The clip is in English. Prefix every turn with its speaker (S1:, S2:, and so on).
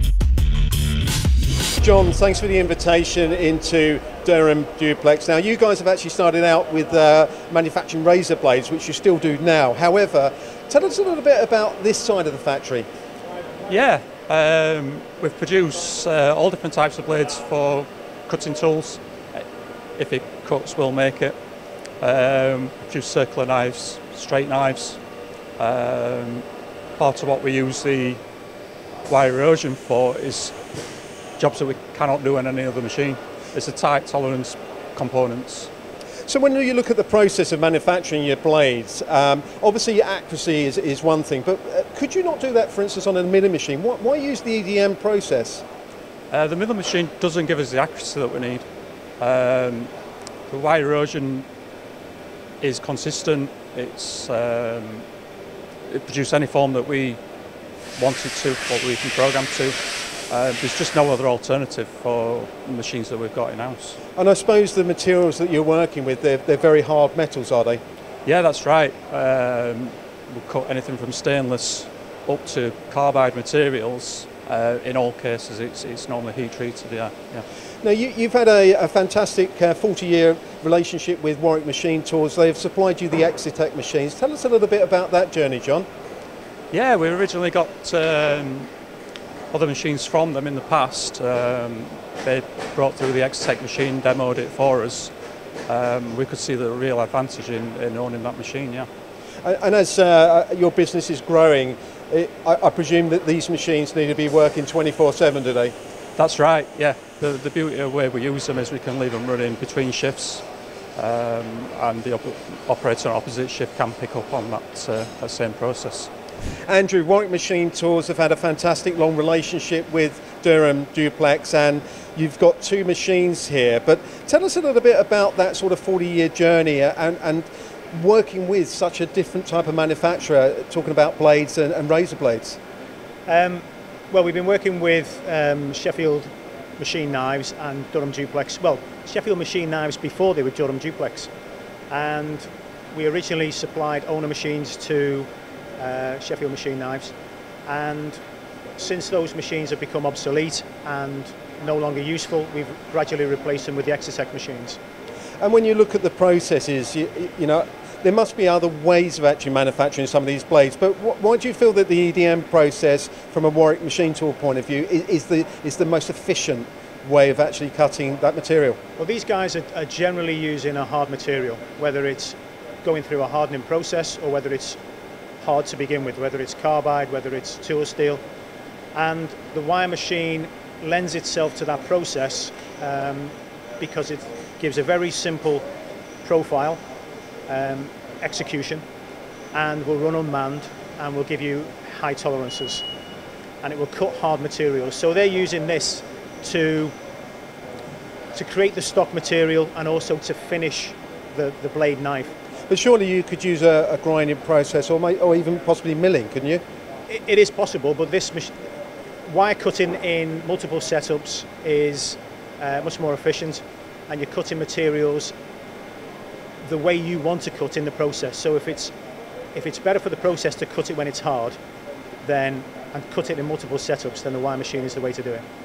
S1: John, thanks for the invitation into Durham Duplex. Now, you guys have actually started out with uh, manufacturing razor blades, which you still do now. However, tell us a little bit about this side of the factory.
S2: Yeah, um, we produce uh, all different types of blades for cutting tools. If it cuts, we'll make it. Um, produce circular knives, straight knives. Um, part of what we use the wire erosion for is jobs that we cannot do on any other machine. It's a tight tolerance components.
S1: So when you look at the process of manufacturing your blades, um, obviously accuracy is, is one thing, but uh, could you not do that, for instance, on a milling machine? Why, why use the EDM process?
S2: Uh, the milling machine doesn't give us the accuracy that we need. Um, the wire erosion is consistent. It's um, it produces any form that we want it to, what we can program to. Uh, there's just no other alternative for machines that we've got in house.
S1: And I suppose the materials that you're working with, they're, they're very hard metals, are they?
S2: Yeah, that's right. Um, we cut anything from stainless up to carbide materials. Uh, in all cases, it's, it's normally heat treated. Yeah, yeah.
S1: Now, you, have had a, a fantastic 40 uh, year relationship with Warwick Machine Tools. They've supplied you the Excetek machines. Tell us a little bit about that journey, John.
S2: Yeah, we originally got um, other machines from them in the past. Um, they brought through the Excetek machine, demoed it for us. Um, we could see the real advantage in, in owning that machine, yeah.
S1: And, and as uh, your business is growing, it, I, I, presume that these machines need to be working 24-7 today?
S2: That's right, yeah. The, the beauty of where we use them is we can leave them running between shifts um, and the op operator on opposite shift can pick up on that, uh, that same process.
S1: Andrew, Warwick Machine Tools have had a fantastic long relationship with Durham Duplex and you've got two machines here. But tell us a little bit about that sort of 40 year journey and, and working with such a different type of manufacturer, talking about blades and, and razor blades.
S3: Um, well, we've been working with um, Sheffield Machine Knives and Durham Duplex. Well, Sheffield Machine Knives before they were Durham Duplex. And we originally supplied ONA machines to uh, Sheffield machine knives. And since those machines have become obsolete and no longer useful, we've gradually replaced them with the Excetek machines.
S1: And when you look at the processes, you, you know, there must be other ways of actually manufacturing some of these blades, but why do you feel that the EDM process, from a Warwick machine tool point of view, is, is the, is the most efficient way of actually cutting that material?
S3: Well, these guys are, are generally using a hard material, whether it's going through a hardening process or whether it's hard to begin with, whether it's carbide, whether it's tool steel. And the wire machine lends itself to that process um, because it gives a very simple profile, um, execution, and will run unmanned and will give you high tolerances. And it will cut hard materials. So they're using this to, to create the stock material and also to finish the, the blade knife.
S1: But surely you could use a, a grinding process or, may, or even possibly milling, couldn't you?
S3: it, it is possible, but this wire cutting in multiple setups is uh, much more efficient and you're cutting materials the way you want to cut in the process. So if it's if it's better for the process to cut it when it's hard, then and cut it in multiple setups, then the wire machine is the way to do it.